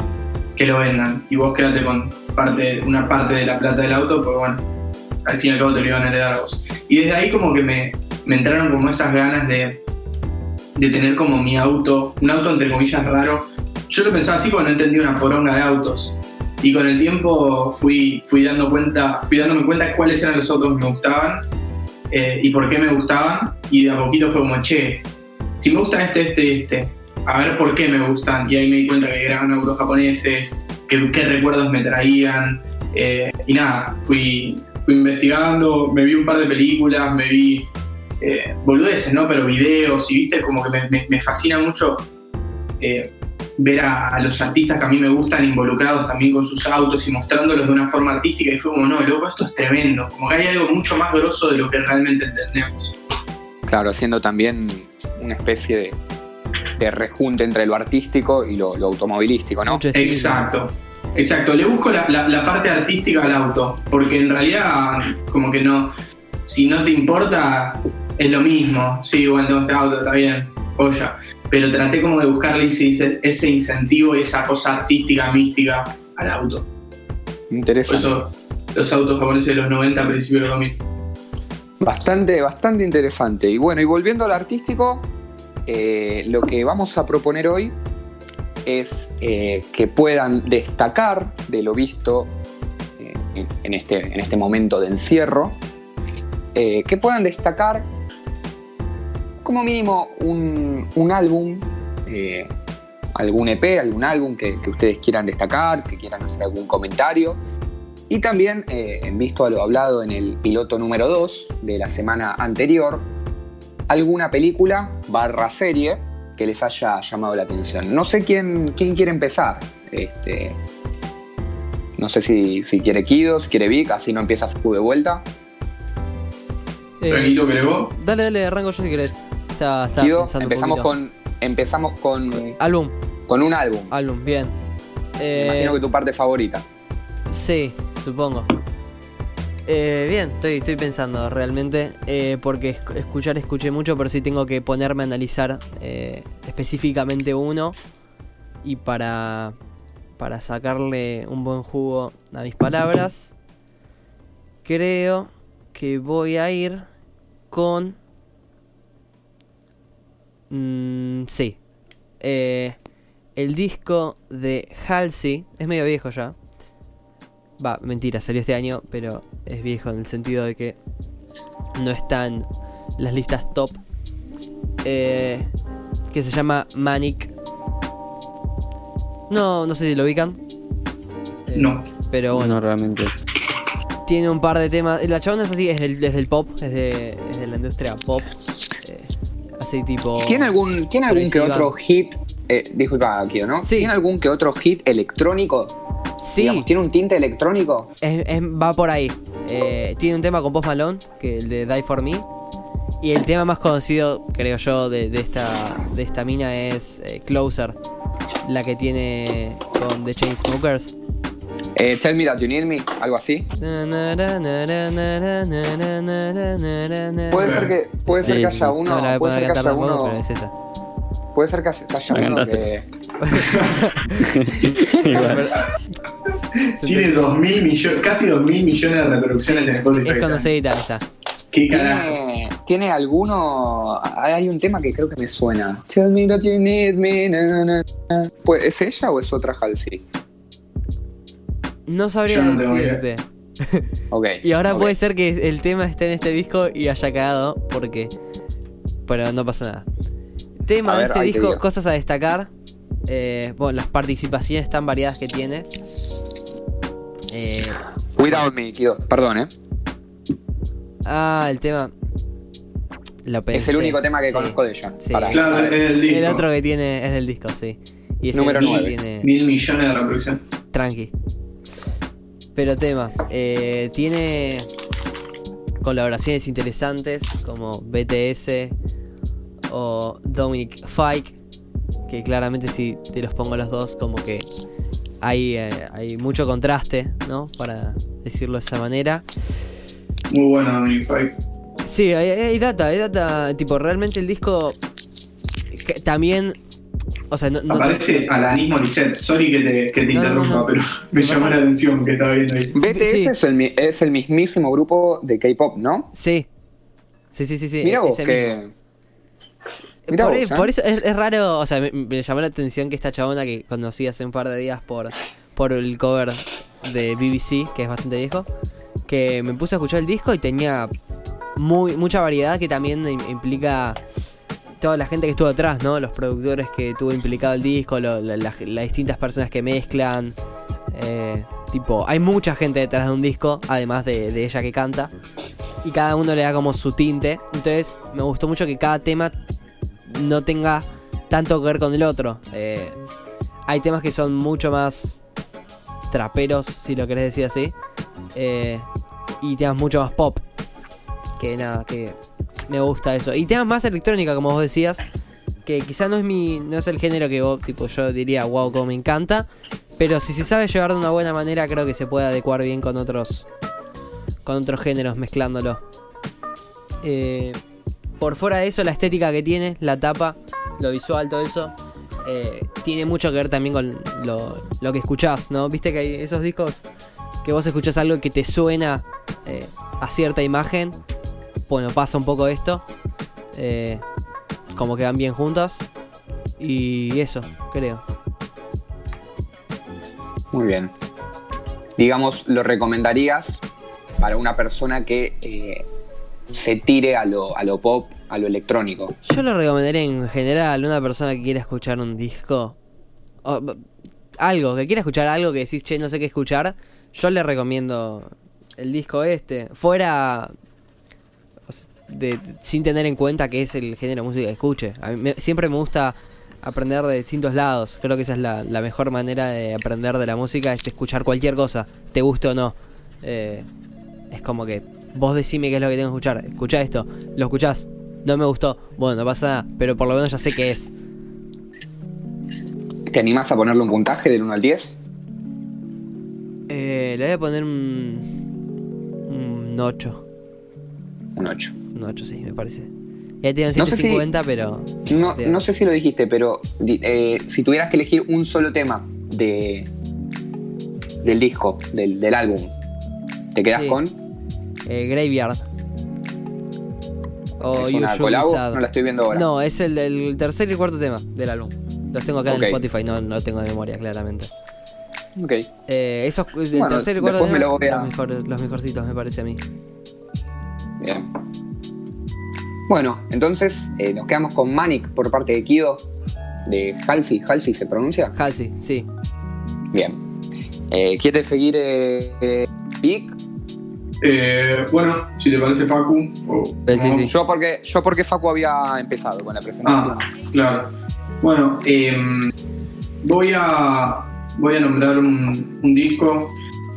que lo vendan. Y vos quedate con parte, una parte de la plata del auto, porque bueno, al fin y al cabo te lo iban a heredar a vos. Y desde ahí como que me, me entraron como esas ganas de, de tener como mi auto, un auto entre comillas raro. Yo lo pensaba así porque no entendía una poronga de autos. Y con el tiempo fui, fui, dando cuenta, fui dándome cuenta cuáles eran los autos que me gustaban eh, y por qué me gustaban. Y de a poquito fue como, che, si me gustan este, este este, a ver por qué me gustan. Y ahí me di cuenta que eran autos japoneses, que, qué recuerdos me traían. Eh, y nada, fui, fui investigando, me vi un par de películas, me vi eh, boludeces, ¿no? Pero videos y viste, como que me, fascina mucho ver a, a, los artistas que a mí me gustan involucrados también con sus autos y mostrándolos de una forma artística y fue como, no, loco, esto es tremendo, como que hay algo mucho más grosso de lo que realmente entendemos. Claro, haciendo también una especie de, de rejunte entre lo artístico y lo, lo automovilístico, ¿no? Exacto. Exacto, le busco la, la, la, parte artística al auto, porque en realidad como que no, si no te importa, es lo mismo, sí, bueno, este auto está bien, joya, pero traté como de buscarle ese, ese incentivo y esa cosa artística, mística al auto. Interesante. Por eso los autos japoneses de los 90 a principios de los 2000. Bastante, bastante interesante. Y bueno, y volviendo al artístico, eh, lo que vamos a proponer hoy es eh, que puedan destacar de lo visto eh, en, este, en este momento de encierro, que puedan destacar como mínimo un, un álbum, eh, algún EP, algún álbum que, que, ustedes quieran destacar, que quieran hacer algún comentario. Y también, eh, visto a lo hablado en el piloto número 2 de la semana anterior, alguna película barra serie que les haya llamado la atención. No sé quién, quién quiere empezar. Este, no sé si, si quiere Kido, si quiere Vic, así no empieza Fuku de vuelta. Eh, vos? Dale, dale, arranco yo si querés. Está, está Kido, empezamos con. Empezamos con. Álbum. Con un álbum. Álbum, bien. Me imagino que tu parte favorita. Sí, supongo. Eh, bien, estoy, estoy pensando realmente, eh, porque escuchar escuché mucho, pero sí tengo que ponerme a analizar eh, específicamente uno y para, para sacarle un buen jugo a mis palabras, creo que voy a ir con... Mm, sí. el disco de Halsey, es medio viejo ya, Va, mentira, salió este año, pero es viejo en el sentido de que no están las listas top. Eh, que se llama Manic. No, no sé si lo ubican. Eh, no. Pero bueno. No, realmente. Tiene un par de temas. La chabona es así, es del, es del pop, es de, es de la industria pop. Así tipo. ¿Tiene algún, ¿tiene algún que otro hit? Eh, disculpa, aquí, ¿no? Sí. ¿Tiene algún que otro hit electrónico? Sí. Digamos, ¿Tiene un tinte electrónico? Es, es, va por ahí. Eh, tiene un tema con Post Malone, que el de Die For Me. Y el tema más conocido, creo yo, de, de esta, de esta mina es eh, Closer. La que tiene con The Chainsmokers. Eh, Tell Me That You Need Me, algo así. Puede ser que, puede ser Sí, que haya sí. uno. No puede ser que haya uno. pero es esa. Puede ser que haya uno que. Tiene 2000 millones, casi 2000 millones de reproducciones en Spotify. Es cuando se edita esa. ¿Qué carajo? ¿Tiene, ¿Tiene alguno? Hay un tema que creo que me suena. Tell me that you need me. na, na, na, na. Pues, ¿Es ella o es otra Halsey? No sabría no decirte. Ok. Y ahora puede ser que el tema esté en este disco y haya cagado, porque. Pero no pasa nada. Tema A de ver, este disco, digo. cosas a destacar. Eh, bueno, las participaciones tan variadas que tiene. Eh, Without me, Kido. Perdón, ¿eh? ah, el tema. Lo Es pensé, el único tema que sí. conozco de ella. Sí. Para- Claro, es del disco. El otro que tiene es del disco, sí. Y ese Número disco nueve. tiene Mil millones de reproducciones. tranqui. Pero tema, eh, tiene colaboraciones interesantes como BTS o Dominic Fike, que claramente si te los pongo los dos como que hay, eh, hay mucho contraste, ¿no? Para decirlo de esa manera. Muy bueno, Dominic Fike. Sí, hay, hay data, hay data, tipo, realmente el disco también O sea, no, no- Aparece Alanis Morissette. Sorry que te, que te No, no, interrumpa, no. pero me ¿Qué llamó pasa? la atención que estaba viendo ahí. BTS Sí. es, el, es el mismísimo grupo de K-pop, ¿no? Sí. Sí, sí, sí, sí. Mira vos que. Mirá por, vos, ¿eh? por eso es, es raro, o sea, me, me llamó la atención que esta chabona que conocí hace un par de días por, por el cover de BBC, que es bastante viejo, que me puse a escuchar el disco y tenía muy mucha variedad que también im- implica toda la gente que estuvo atrás, ¿no? Los productores que tuvo implicado el disco, las distintas personas que mezclan. eh, tipo, hay mucha gente detrás de un disco, además de, de ella que canta. Y cada uno le da como su tinte. Entonces me gustó mucho que cada tema no tenga tanto que ver con el otro. Eh, hay temas que son mucho más traperos, si lo querés decir así. eh, y temas mucho más pop. Que nada, que me gusta eso. Y temas más electrónica, como vos decías. Que quizá no es mi. no es el género que vos, tipo, yo diría, wow, como me encanta. Pero si se sabe llevar de una buena manera, creo que se puede adecuar bien con otros. con otros géneros, mezclándolo. Eh, por fuera de eso, la estética que tiene, la tapa, lo visual, todo eso, eh, tiene mucho que ver también con lo, lo que escuchás, ¿no? Viste que hay esos discos que vos escuchás algo que te suena eh, a cierta imagen. Bueno, pasa un poco esto. eh, como que van bien juntos. Y eso, creo. Muy bien. Digamos, lo recomendarías para una persona que eh, se tire a lo, a lo pop, a lo electrónico. Yo lo recomendaría en general a una persona que quiera escuchar un disco. o, algo, que quiera escuchar algo que decís, che, no sé qué escuchar. Yo le recomiendo el disco este. Fuera. De, sin tener en cuenta que es el género de música que escuche. A mí me- siempre me gusta aprender de distintos lados. Creo que esa es la, la mejor manera de aprender de la música, es escuchar cualquier cosa, te guste o no. Eh, es como que vos decime qué es lo que tengo que escuchar. Escucha esto, lo escuchás, no me gustó, bueno, no pasa nada, pero por lo menos ya sé qué es. ¿Te animás a ponerle un puntaje del 1 al 10? Eh, le voy a poner un, un 8. Un 8. Un 8, sí, me parece. Ya tienen No sé si- 150, pero. No, Te- no sé si lo dijiste, pero eh, si tuvieras que elegir un solo tema de del disco, del, del álbum, ¿te quedas Sí. con? Eh, Graveyard. O ¿Es una colabo? No la estoy viendo ahora. No, es el, el tercer y cuarto tema del álbum. Los tengo acá Ok. en Spotify, no, no tengo de memoria, claramente. Ok. Eh, esos, el Bueno, tercer y cuarto después me tema, lo voy a- los, mejor- los mejorcitos, me parece a mí. Bien. Bueno, entonces eh, nos quedamos con Manic por parte de Kido, de Halsey. ¿Halsey se pronuncia? Halsey, sí. Bien. Eh, ¿Quieres seguir eh, eh, Vic? Eh, bueno, si te parece Facu. sí, sí. Yo porque, yo porque Facu había empezado con la presentación. Ah, claro. Bueno, em, voy a voy a nombrar un, un disco.